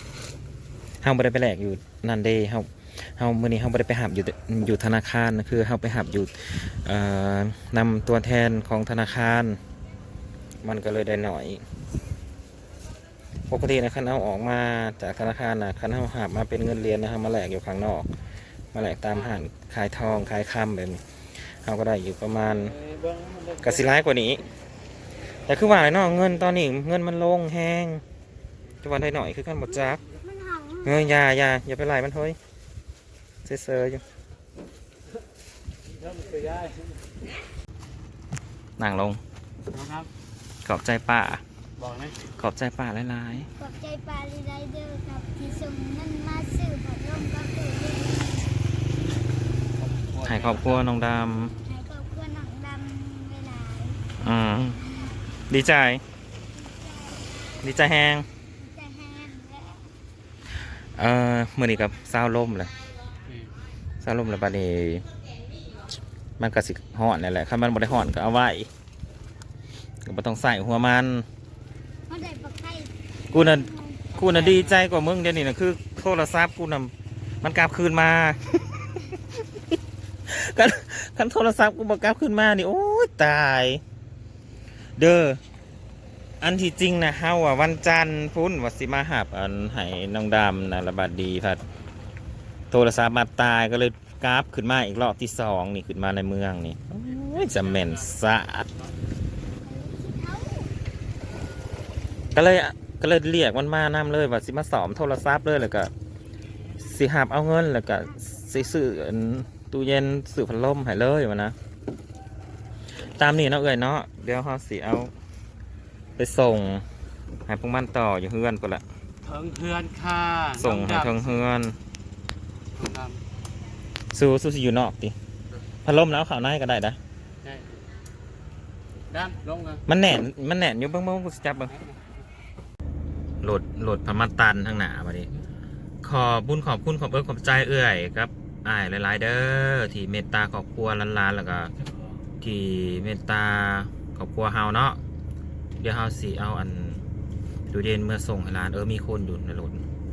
เฮาไม่ได้ไปแลกอยู่นั่นเด้เฮาเฮามื้อนี้เฮาบ่ได้ไปหับอยู่อยู่ธนาคารคือเฮาไปหับอยู่เอ่อนำตัวแทนของธนาคาร มันก็เลยได้หน่อยปกตินะคันเอาออกมาจากธนาคารนะคันเอาหับมาเป็นเงินเหรียญนะฮะมาแลกอยู่ข้างนอก มาแลกตามห้างขายทองขายคำแบบนี้เราก็ได้อยู่ประมาณกสิร้ายกว่านี้ แต่คือว่าไรเนาะเงินตอนนี้เงินมันลงแห้งจะวันได้หน่อยคือกันหมดจัก เงยอยาอยาอย่าไปไล่มันเฮ้ยเซ่อๆอยู่เริ่มเคยได้นั่งลงน้องครับขอบใจป้า บอกนะขอบใจป้าหลายขอบใจปลาลีไรเดอร์ครับ ที่ส่งเงินมาซื้อผัดลมกับเพื่อนๆให้ครอบครัวน้องดให้ครอบครัวหนังดำเวลาำอืมดีใจ ดีใจแฮงจะแห้งและ เอ่อมื่อนี้กับซาวล่มเลยนี่ซาวล่มแล้วบัดนี้มันก็สิห่อนนี่แหละคันมันบ่ได้ห่อนก็เอาไว้ก็บ่ต้องใส่หัวมันเขาได้ปักไข่กูน่ะกูน่ะดีใจกว่ามึงเดี๋ยวนี้นะคือโทรศัพท์กูน่ะมันกลับคืนมากันคันโทรศัพท์กูบอกกลับคืนมานี่โอ้ยตาย เด้อ อันที่จริงนะเฮาอะวันจันทร์พุ่นวัสิมาหับอันให้น้องดำนะระบาดดีพัดโทรศัพท์มาตายก็เลยกราฟขึ้นมาอีกรอบที่สองนี่ขึ้นมาในเมืองนี่จะเหม็นสะอาดก็เลยก็เลยเรียกมันมานำเลยว่าสิมาสอมโทรศัพท์เลยแล้วก็สิหับเอาเงินแล้วก็สิซื้อตู้เย็นซื้อพัดลมให้เลยวะนะตามนี่เนาะเอ้ยเนาะเดี๋ยวเขาสิเอา ไปส่งให้พวกมันต่ออยู่เฮือนก็ละเทิงเพื่อนค่ะส่งให้น้อทางเฮือนน้องดสู้สู้สิอยู่นอกดิพัดลมแล้วข่าวหน้าก็ได้นะำได้ด้านลงกันมันแหน่นมันแหน่นอยู่เบ้างเบ้างกูสิจับเบ้างโหลดโหลดพมันตันทางหนามาดิขอบุญขอบคุณขอบเอิญขอบใจเอื่อยครับอ้ายหลายๆเด้อที่เมตตาครอบครัวล้านๆแล้วก็ที่เมตตาครอบครัวเฮาเนาะ เดี๋ยวเฮาสิเอาอันตู้เย็นเมื่อส่งให้ร้านเออมีคนอยู่ในรถอะ